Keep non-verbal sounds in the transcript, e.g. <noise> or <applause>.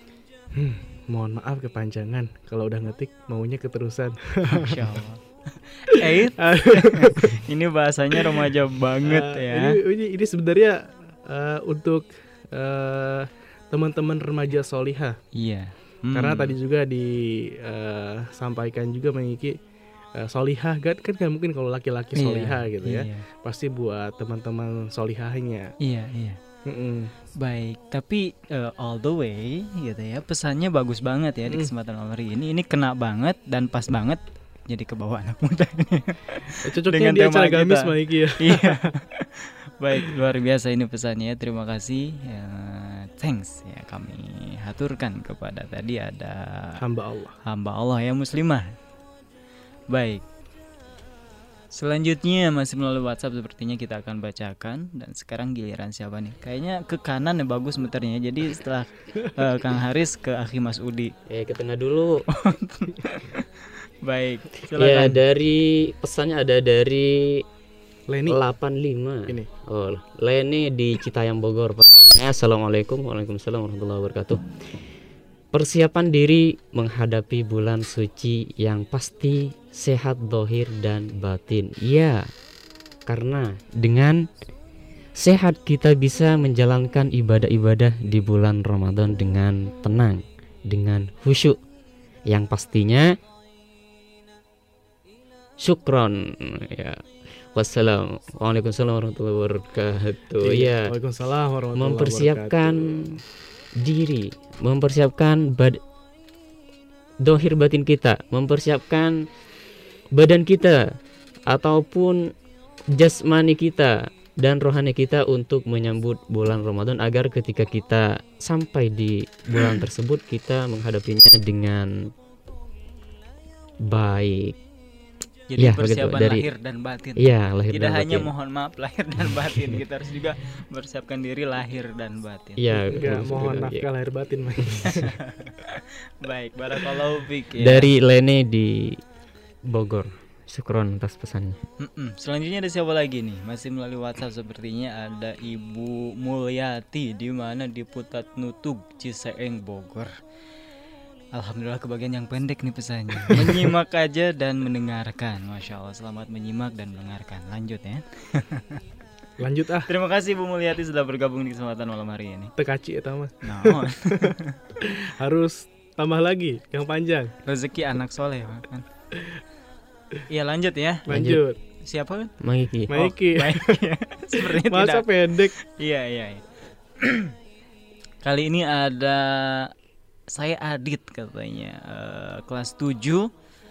Hmm, mohon maaf kepanjangan kalau udah ngetik maunya keterusan. Insya <laughs> Allah. Eh, ini bahasanya remaja banget uh, ya. Ini, ini, ini sebenarnya uh, untuk uh, teman-teman remaja solihah. Iya. Hmm. Karena tadi juga disampaikan uh, juga mengiki uh, solihah kan kan kan mungkin kalau laki-laki iya, solihah iya, gitu ya. Iya. Pasti buat teman-teman solihahnya. Iya iya. Mm -mm. Baik, tapi uh, all the way gitu ya pesannya bagus banget ya mm. di kesempatan hari ini. Ini kena banget dan pas banget jadi ke bawah anak muda ini. Cocoknya Dengan dia cara gamis Maiki ya. iya. <laughs> Baik, luar biasa ini pesannya. Terima kasih. Ya, thanks ya kami haturkan kepada tadi ada hamba Allah. Hamba Allah ya muslimah. Baik. Selanjutnya masih melalui WhatsApp sepertinya kita akan bacakan dan sekarang giliran siapa nih? Kayaknya ke kanan ya bagus muternya. Jadi setelah uh, <laughs> Kang Haris ke Akhi Mas Udi. Eh ke tengah dulu. <laughs> Baik. Silakan. Ya dari pesannya ada dari Leni 85 ini oh Leni di Citayam Bogor Assalamualaikum Waalaikumsalam warahmatullahi wabarakatuh. Persiapan diri menghadapi bulan suci yang pasti sehat dohir dan batin. Ya karena dengan sehat kita bisa menjalankan ibadah-ibadah di bulan Ramadan dengan tenang dengan khusyuk. Yang pastinya syukron ya Wassalam. Waalaikumsalam warahmatullahi wabarakatuh. Iya. Waalaikumsalam warahmatullahi mempersiapkan diri, mempersiapkan bad dohir batin kita, mempersiapkan badan kita ataupun jasmani kita dan rohani kita untuk menyambut bulan Ramadan agar ketika kita sampai di bulan tersebut kita menghadapinya dengan baik jadi ya, persiapan dari, lahir dan batin. Iya, lahir Tidak dan hanya mohon maaf lahir dan <laughs> batin, kita harus juga mempersiapkan diri lahir dan batin. Iya, mohon maaf ya. lahir batin, <laughs> Baik, barakallahu fik ya. Dari Lene di Bogor. Syukron atas pesannya. Mm-mm. Selanjutnya ada siapa lagi nih? Masih melalui WhatsApp sepertinya ada Ibu Mulyati di mana di Putat Nutug Ciseeng Bogor. Alhamdulillah kebagian yang pendek nih pesannya. <laughs> Menyimak aja dan mendengarkan. Masya Allah selamat menyimak dan mendengarkan. Lanjut ya. <laughs> Lanjut ah. Terima kasih Bu Mulyati sudah bergabung di kesempatan malam hari ini. Tekaci ya mah no. <laughs> Harus tambah lagi yang panjang. Rezeki anak soleh kan Iya lanjut ya. Lanjut, Siapa? Kan? Maiki. Maiki. Oh, Maiki. Sepertinya Masa tidak. pendek? Iya iya, iya. <clears throat> Kali ini ada saya Adit katanya uh, kelas 7